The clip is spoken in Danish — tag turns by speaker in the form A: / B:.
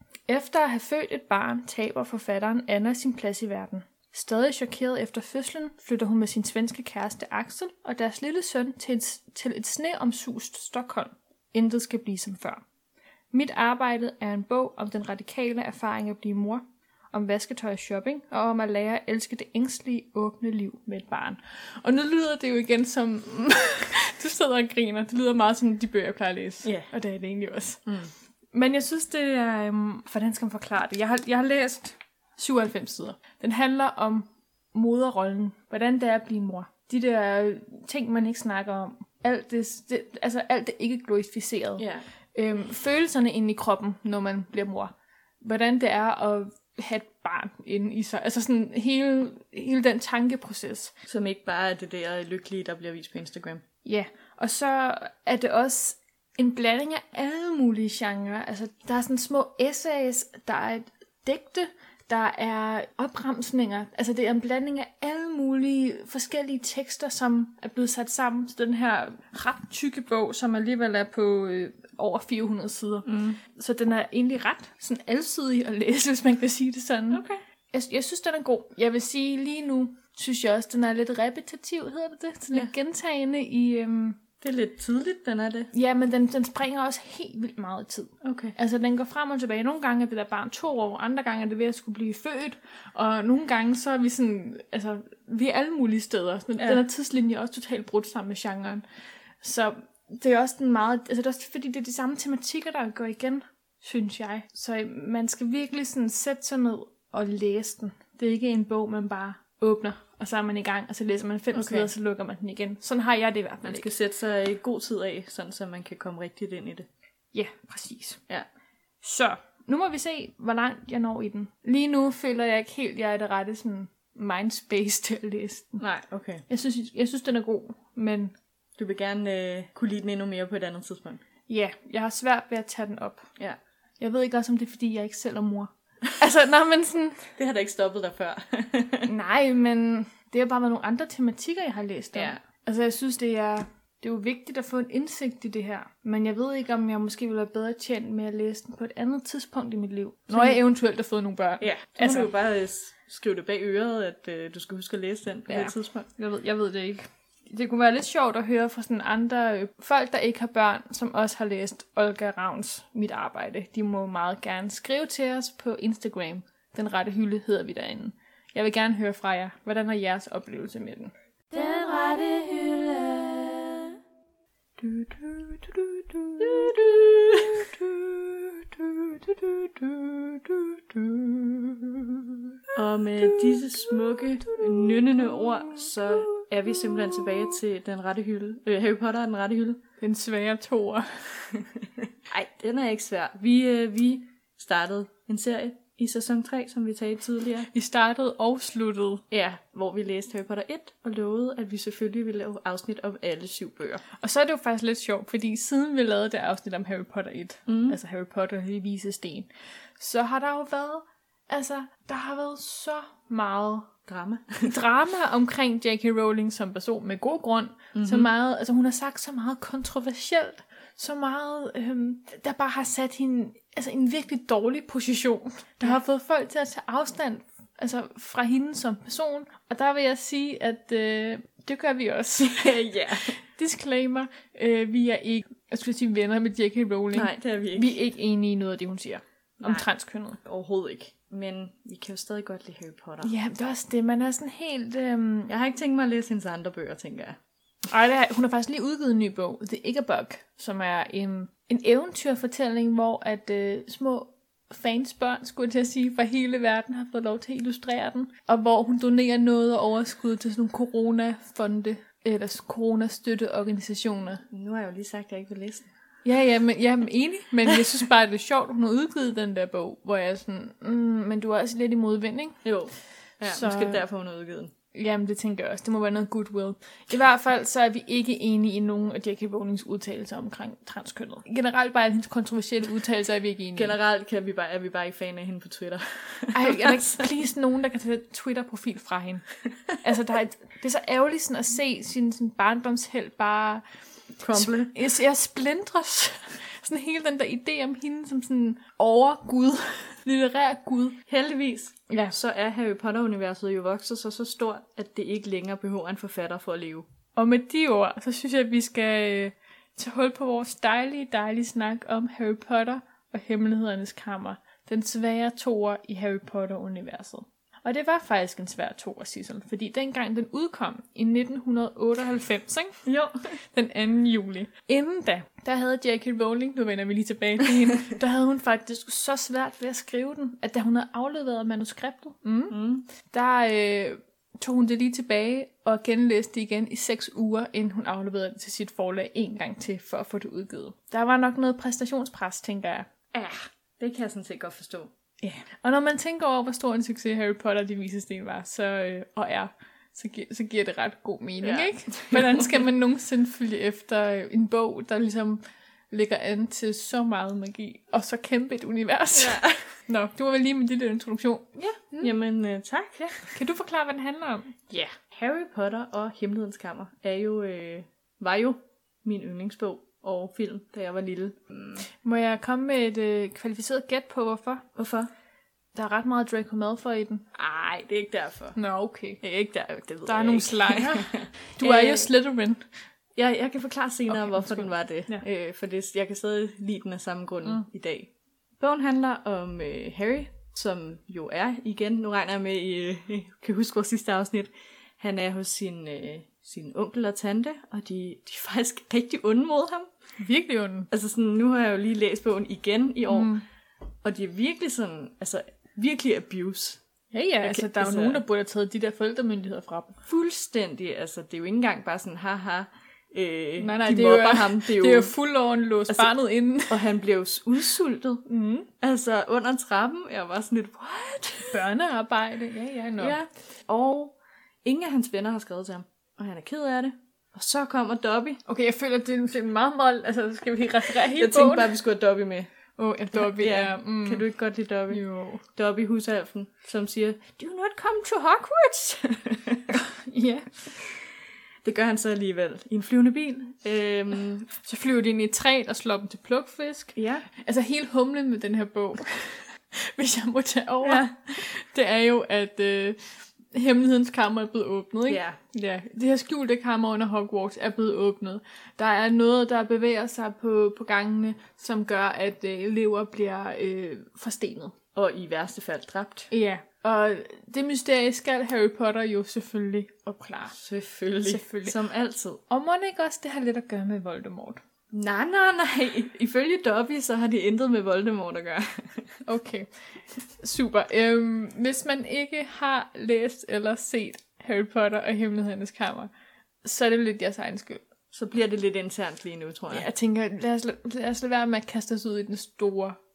A: Efter at have født et barn, taber forfatteren Anna sin plads i verden. Stadig chokeret efter fødslen, flytter hun med sin svenske kæreste Axel og deres lille søn til et, til et sneomsust Stockholm. Intet skal blive som før. Mit arbejde er en bog om den radikale erfaring at blive mor, om vasketøj og shopping, og om at lære at elske det ængstlige, åbne liv med et barn. Og nu lyder det jo igen som... du sidder og griner. Det lyder meget som de bøger, jeg plejer at læse.
B: Ja.
A: Og det er det egentlig også. Men jeg synes, det er... øhm, Hvordan skal man forklare det? Jeg har, jeg har læst 97 sider. Den handler om moderrollen. Hvordan det er at blive mor. De der øh, ting, man ikke snakker om. Alt det, det, altså alt det ikke glorificerede
B: Ja.
A: øhm, følelserne inde i kroppen, når man bliver mor. Hvordan det er at have et barn inde i sig. Altså sådan hele, hele den tankeproces.
B: Som ikke bare er det der lykkelige, der bliver vist på Instagram.
A: Ja, Og så er det også en blanding af alle mulige genrer. Altså, der er sådan små essays, der er et digte, der er opremsninger. Altså, det er en blanding af alle mulige forskellige tekster, som er blevet sat sammen til den her ret tykke bog, som alligevel er på øh, over 400 sider. Mm. Så den er egentlig ret sådan alsidig at læse, hvis man kan sige det sådan. Okay. Jeg, jeg synes, den er god. Jeg vil sige lige nu, synes jeg også, den er lidt repetitiv, hedder det det? Sådan ja. lidt gentagende i... Øhm,
B: Det er lidt tidligt, den er det.
A: Ja, men den, den springer også helt vildt meget i tid.
B: Okay.
A: Altså, den går frem og tilbage. Nogle gange er det der barn to år, andre gange er det ved at skulle blive født, og nogle gange så er vi sådan, altså, vi er alle mulige steder. Sådan, ja. Den her tidslinje er også totalt brudt sammen med genren. Så det er også den meget, altså det er også fordi, det er de samme tematikker, der går igen, synes jeg. Så øh, man skal virkelig sådan sætte sig ned og læse den. Det er ikke en bog, man bare åbner, og så er man i gang, og så læser man fem okay. sider, og så lukker man den igen. Sådan har jeg det i hvert fald
B: Man
A: ikke.
B: skal sætte sig i god tid af, sådan så man kan komme rigtigt ind i det.
A: Ja, præcis.
B: Ja.
A: Så, nu må vi se, hvor langt jeg når i den. Lige nu føler jeg ikke helt, jeg er i det rette sådan mindspace til at læse den.
B: Nej, okay.
A: Jeg synes, jeg synes den er god, men
B: Du vil gerne øh, kunne lide den endnu mere på et andet tidspunkt.
A: ja, jeg har svært ved at tage den op.
B: Ja.
A: Jeg ved ikke også, om det er, fordi jeg ikke selv er mor. altså, nej, men sådan,
B: Det har da ikke stoppet dig før.
A: nej, men det har bare været nogle andre tematikker, jeg har læst om.
B: Ja.
A: Altså, jeg synes, det er, det er jo vigtigt at få en indsigt i det her. Men jeg ved ikke, om jeg måske ville være bedre tjent med at læse den på et andet tidspunkt i mit liv. Når jeg eventuelt har fået nogle børn.
B: ja, så må altså...
A: Altså-
B: du jo bare øh, s- skrive det bag øret, at øh, du skal huske at læse den på
A: Ja.
B: ja. et tidspunkt.
A: Jeg ved, jeg ved det ikke. Det kunne være lidt sjovt at høre fra sådan andre øh, folk, der ikke har børn, som også har læst Olga Ravns Mit Arbejde. De må meget gerne skrive til os på Instagram. Den rette hylde hedder vi derinde. Jeg vil gerne høre fra jer. Hvordan er jeres oplevelse med den?
C: Den rette hylde.
B: Og med Øh, disse smukke, nynnende ord, så er vi simpelthen tilbage til den rette hylde. Øh, Harry Potter og den rette hylde.
A: Den svære toer.
B: Nej, den er ikke svær. Vi, øh, vi startede en serie i sæson 3, som vi talte tidligere.
A: Vi startede og sluttede.
B: Ja, hvor vi læste Harry Potter 1 og lovede, at vi selvfølgelig ville lave afsnit om alle syv bøger.
A: Og så er det jo faktisk lidt sjovt, fordi siden vi lavede det afsnit om Harry Potter 1, mm. altså Harry Potter og de vise sten, så har der jo været, altså, der har været så meget
B: Drama.
A: drama omkring J.K. Rowling som person med god grund. Mm-hmm.
B: Mhm.
A: Så meget, altså hun har sagt så meget kontroversielt, så meget, øhm, der bare har sat hende altså en virkelig dårlig position, der har fået folk til at tage afstand altså fra hende som person. Og der vil jeg sige, at øh, det gør vi også.
B: ja.
A: Disclaimer, øh, vi er ikke, jeg skulle sige venner med J.K. Rowling.
B: Nej, det er vi ikke.
A: Vi er ikke enige i noget af det, hun siger om
B: Nej.
A: transkønnet.
B: Overhovedet ikke. Men vi kan jo stadig godt lide Harry Potter.
A: Ja, det er også det. Man er sådan helt... Øhm,
B: Jeg har ikke tænkt mig at læse hendes andre bøger, tænker jeg.
A: Ej, det er, hun har faktisk lige udgivet en ny bog, The Iggerbug, som er en, en eventyrfortælling, hvor at øh, små fansbørn, skulle jeg til at sige, fra hele verden har fået lov til at illustrere den, og hvor hun donerer noget af overskuddet til sådan nogle coronafonde, eller coronastøtteorganisationer.
B: Nu har jeg jo lige sagt, at jeg ikke vil læse den.
A: Ja, ja, men, ja, men enig, men jeg synes bare, det er sjovt, hun har udgivet den der bog, hvor jeg er sådan, mm, men du er også lidt i modvind, ikke?
B: Jo. Ja,
A: Så-
B: så... måske derfor hun er udgivet den.
A: Jamen, det tænker jeg også. Det må være noget goodwill. I hvert fald så er vi ikke enige i nogen af J.K. Rowlings udtalelser omkring transkønnet. Generelt bare alle hendes kontroversielle udtalelser er vi ikke enige i.
B: Generelt kan vi bare, er vi bare ikke fan af hende på Twitter.
A: Ej, er der ikke please nogen, der kan tage Twitter-profil fra hende? Altså, der er et, det er så ærgerligt sådan at se sin sådan barndomsheld bare...
B: Crumble.
A: Jeg, jeg splindres. Sådan hele den der idé om hende som sådan overgud. Litterær gud.
B: Heldigvis,
A: Ja.
B: så er Harry Potter-universet jo vokset sig så stort, at det ikke længere behøver en forfatter for at leve.
A: Og med de ord, så synes jeg, at vi skal øh, tage hul på vores dejlige, dejlige snak om Harry Potter og Hemmelighedernes Kammer. Den svære toer i Harry Potter-universet. Og det var faktisk en svær toer, Sissel, fordi dengang den udkom i 1998, ikke?
B: Jo.
A: den 2. juli. Inden da, der havde J.K. Rowling, nu vender vi lige tilbage til hende, der havde hun faktisk så svært ved at skrive den, at da hun havde afleveret manuskriptet, mm, mm. der øh, tog hun det lige tilbage og genlæste det igen i seks uger, inden hun afleverede det til sit forlag en gang til, for at få det udgivet. Der var nok noget præstationspres, tænker jeg.
B: Ja, det kan jeg sådan set godt forstå.
A: Ja. Og når man tænker over, hvor stor en succes Harry Potter og de vise sten var, så, øh, og er, så, gi- så giver det ret god mening,
B: Ja.
A: ja. ikke? Hvordan skal man nogensinde følge efter øh, en bog, der ligesom lægger an til så meget magi, og så kæmpe et univers? Ja. Nå, det var vel lige min lille introduktion.
B: Ja, mm. jamen øh, tak. Ja.
A: Kan du forklare, hvad den handler om?
B: Ja, Harry Potter og Hemmelighedens Kammer er jo, øh, var jo min yndlingsbog og film, da jeg var lille.
A: Må jeg komme med et øh, kvalificeret gæt på, hvorfor?
B: Hvorfor?
A: Der er ret meget Draco Malfoy i den.
B: Nej, det er ikke derfor.
A: Nå, okay.
B: Det er ikke der, det ved
A: Der er
B: jeg
A: nogle
B: ikke.
A: slanger. Du er jo
B: Øh,
A: Slytherin.
B: Jeg, jeg kan forklare senere, okay,
A: Okay,
B: hvorfor
A: undskyld.
B: den var det. Ja.
A: Ja.
B: Øh, for det, jeg kan stadig lide den af samme grund mm. i dag. Bogen handler om øh, Harry, som jo er igen, nu regner jeg med, I øh, kan huske vores sidste afsnit. Han er hos sin, øh, sin onkel og tante, og de, de er faktisk rigtig onde mod ham.
A: Virkelig ond.
B: Altså sådan, nu har jeg jo lige læst bogen igen i år, mm.
A: Mm.
B: og de er virkelig sådan, altså virkelig abuse.
A: Ja, ja, altså
B: kan-
A: der er jo
B: altså-
A: nogen, der burde have taget de der forældremyndigheder fra dem.
B: Fuldstændig, altså det er jo ikke engang bare sådan, haha, øh,
A: Nej, nej,
B: de
A: det er jo-
B: mobber ham. Det er jo,
A: Det er jo fuld on lås altså, barnet inden.
B: Og han blev udsultet.
A: Mm.
B: Altså under trappen. Jeg var sådan lidt, what?
A: Børnearbejde, ja, ja, nå. Ja.
B: Ja. Og ingen af hans venner har skrevet til ham. Og han er ked af det. Og så kommer Dobby.
A: Okay, jeg føler, det er det er meget, meget... Altså, skal vi referere hele
B: jeg
A: bogen?
B: tænkte bare, at vi skulle have Dobby med.
A: Åh, oh, jeg Dobby
B: Ja,
A: er... Mm,
B: Kan du ikke godt lide Dobby?
A: Jo.
B: Dobby husalfen, som siger, Do you not come to Hogwarts?
A: Ja.
B: det gør han så alligevel. I en flyvende bil. Øhm,
A: Så flyver de ind i et træ og slår dem til plukfisk.
B: ja.
A: Altså hele humlen med den her bog, hvis jeg må tage over,
B: Ja.
A: ja. det er jo, at øh, hemmelighedens kammer er blevet åbnet. Ikke?
B: Ja.
A: ja. Det her skjulte kammer under Hogwarts er blevet åbnet. Der er noget, der bevæger sig på, på gangene, som gør, at øh, elever bliver øh, forstenet.
B: Og i værste fald dræbt.
A: Ja. Og det mysterie skal Harry Potter jo selvfølgelig opklare.
B: Selvfølgelig.
A: Selvfølgelig.
B: Som altid.
A: Og må ikke også, det har lidt at gøre med Voldemort.
B: Nej, nej, nej. Ifølge Dobby, så har det intet med Voldemort at gøre.
A: Okay, super. Øhm, hvis man ikke har læst eller set Harry Potter og Hemmelighedernes Kammer, så er det lidt jeres egen skyld.
B: Så bliver det lidt internt lige nu, tror jeg.
A: Jeg tænker, lad os, lad os lade være med at kaste os ud i den store,